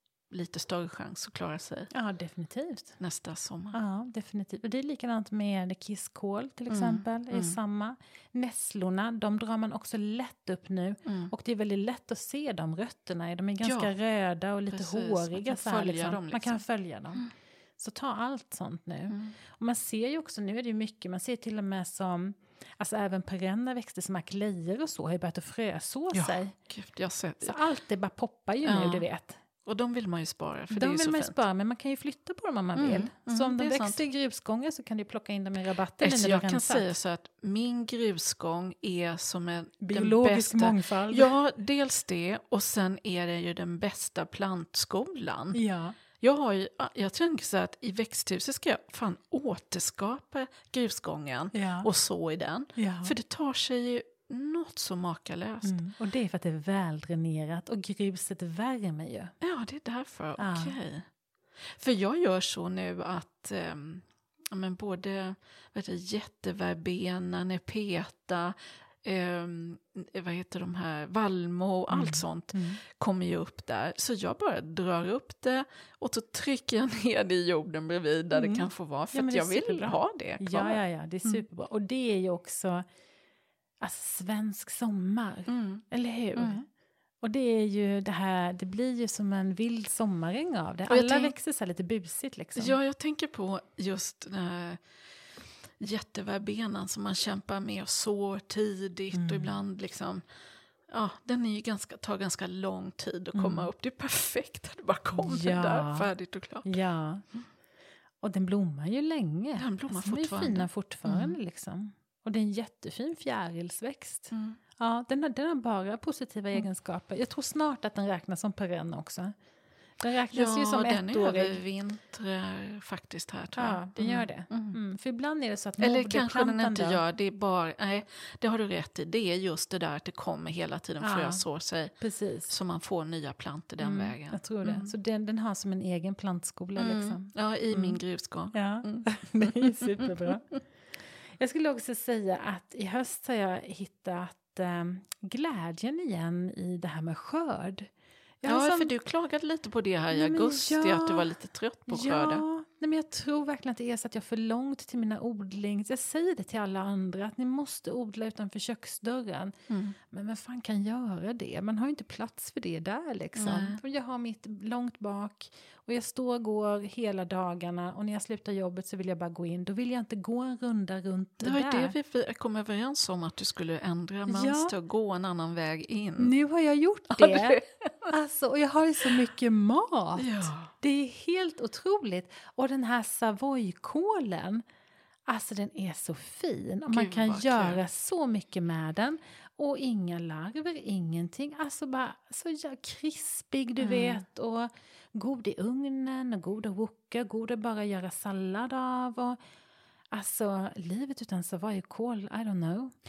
lite större chans att klara sig Ja, definitivt. nästa sommar. Ja, definitivt. Och det är likadant med kisskål till Mm, exempel. Det är mm. samma. Nässlorna, de drar man också lätt upp nu. Mm. Och det är väldigt lätt att se de rötterna. De är ganska Ja, röda och lite precis. Man håriga. kan så här, följa liksom. dem, Man kan liksom. följa dem. Så ta allt sånt nu. Mm. Och man ser ju också, nu är det ju mycket, man ser till och med som, alltså även perenna växter som aklejer och så har ju börjat att fröså Ja, sig. Gud, jag har sett. Så allt det bara poppar ju Ja. nu, du vet. Och de vill man ju spara, för det är de ju vill så man ju fint. spara, men man kan ju flytta på dem om man Mm, vill. mm, så om det de växer i grusgångar så kan du plocka in dem i rabatten Alltså, när jag kan rensat. säga så att min grusgång är som en, Biologisk bästa... mångfald. Ja, dels det. Och sen är det ju den bästa plantskolan. Ja. Jag, har ju, jag tänker så att i växthuset ska jag fan återskapa grusgången Ja. och så i den. ja. För det tar sig ju något så makalöst. Mm. Och det är för att det är väldränerat och gruset värmer ju. Ja, det är därför. Ja. Okej. För jag gör så nu att ja, men både vad heter, det, jätteverbena, nepeta, ehm, vad heter de här, vallmo och allt sånt Mm. kommer ju upp där. Så jag bara drar upp det och så trycker jag ner det i jorden bredvid där Mm. det kan få vara. För Ja, jag vill superbra. ha det kvar. Ja, ja, ja, det är Mm. superbra. Och det är ju också alltså, svensk sommar, Mm. eller hur? Mm. Och det är ju det här, det blir ju som en vild sommaräng av det. Alla tänk- växer så lite busigt liksom. Ja, jag tänker på just här jätteverbenan som man kämpar med och sår tidigt Mm. och ibland liksom Ja, den är ju ganska, tar ganska lång tid att komma Mm. upp. Det är perfekt att det bara kommer Ja. där, färdigt och klart. Ja. Och den blommar ju länge. Den blommar alltså, de är fortfarande. fina fortfarande Mm. liksom. Och det är en jättefin fjärilsväxt. Mm. Ja, den har, den har bara positiva egenskaper. Jag tror snart att den räknas som perenn också. Den räknas ju som den ettårig. övervintrar faktiskt här tror jag. Ja, den gör det. Mm. Mm. För ibland är det så att Eller kanske den inte gör, det är bara, nej, det har du rätt i. Det är just det där att det kommer hela tiden Ja. frösår sig. Precis. Så man får nya plantor den Mm, vägen. Jag tror det. Mm. Så den, den har som en egen plantskola Mm. liksom. Ja, i min Mm. grusgång. Ja, Mm. det är superbra. Jag skulle också säga att i höst har jag hittat eh, glädjen igen i det här med skörd. Jag Ja, som- för du klagade lite på det här i men augusti, ja. att du var lite trött på skörden. Ja, nej men jag tror verkligen att det är så att jag för långt till mina odlings... Jag säger det till alla andra, att ni måste odla utanför köksdörren. Mm. Men vem fan kan göra det? Man har ju inte plats för det där liksom. Nej. Jag har mitt långt bak och jag står och går hela dagarna och när jag slutar jobbet så vill jag bara gå in. Då vill jag inte gå en runda runt Det var ju där. det vi kom överens om, att du skulle ändra mönster och gå en annan väg in. Nu har jag gjort Ja, det. det- Alltså, och jag har ju så mycket mat. Ja. Det är helt otroligt. Och den här savoykålen, alltså den är så fin. Och man Gud, kan göra kul. så mycket med den. Och inga larver, ingenting. Alltså bara så krispig, du Mm. vet. Och god i ugnen, och god att woka, god att bara göra sallad av. Och, alltså, livet utan savoykål, I don't know.